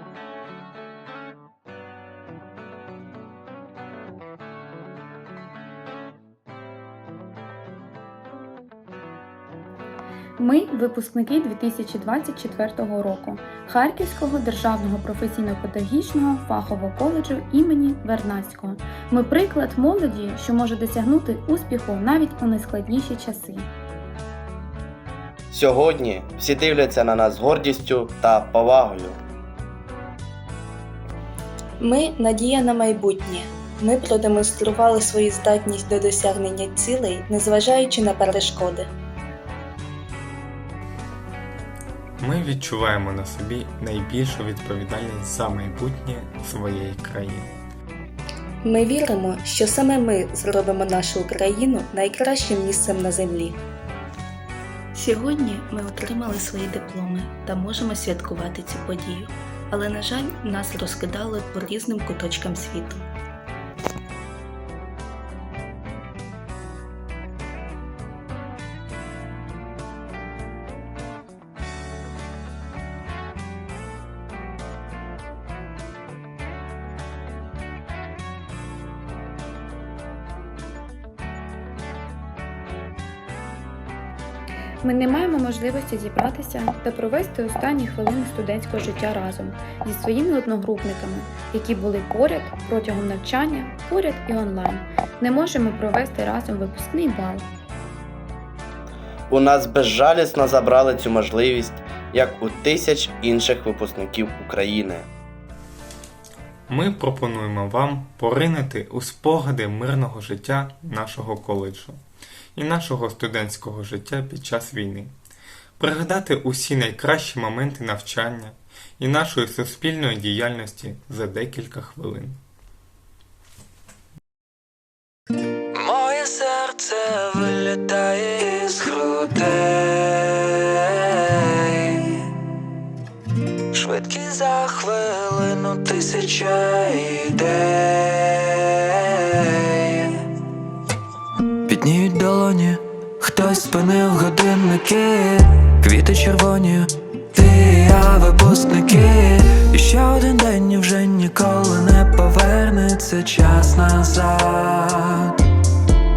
Ми випускники 2024 року Харківського державного професійно-педагогічного фахового коледжу імені Вернадського. Ми приклад молоді, що може досягнути успіху навіть у найскладніші часи. Сьогодні всі дивляться на нас з гордістю та повагою. Ми надія на майбутнє. Ми продемонстрували свою здатність до досягнення цілей, незважаючи на перешкоди. Ми відчуваємо на собі найбільшу відповідальність за майбутнє своєї країни. Ми віримо, що саме ми зробимо нашу Україну найкращим місцем на землі. Сьогодні ми отримали свої дипломи та можемо святкувати цю подію. Але, на жаль, нас розкидали по різним куточкам світу. Ми не маємо можливості зібратися та провести останні хвилини студентського життя разом зі своїми одногрупниками, які були поряд протягом навчання, поряд і онлайн. Не можемо провести разом випускний бал. У нас безжалісно забрали цю можливість, як у тисяч інших випускників України. Ми пропонуємо вам поринути у спогади мирного життя нашого коледжу і нашого студентського життя під час війни, пригадати усі найкращі моменти навчання і нашої суспільної діяльності за декілька хвилин. Моє серце вилітає із грудей. Швидкість за хвилину тисяча ідей хтось спинив годинники, квіти червоні, ти і я випускники, і ще один день і вже ніколи не повернеться час назад.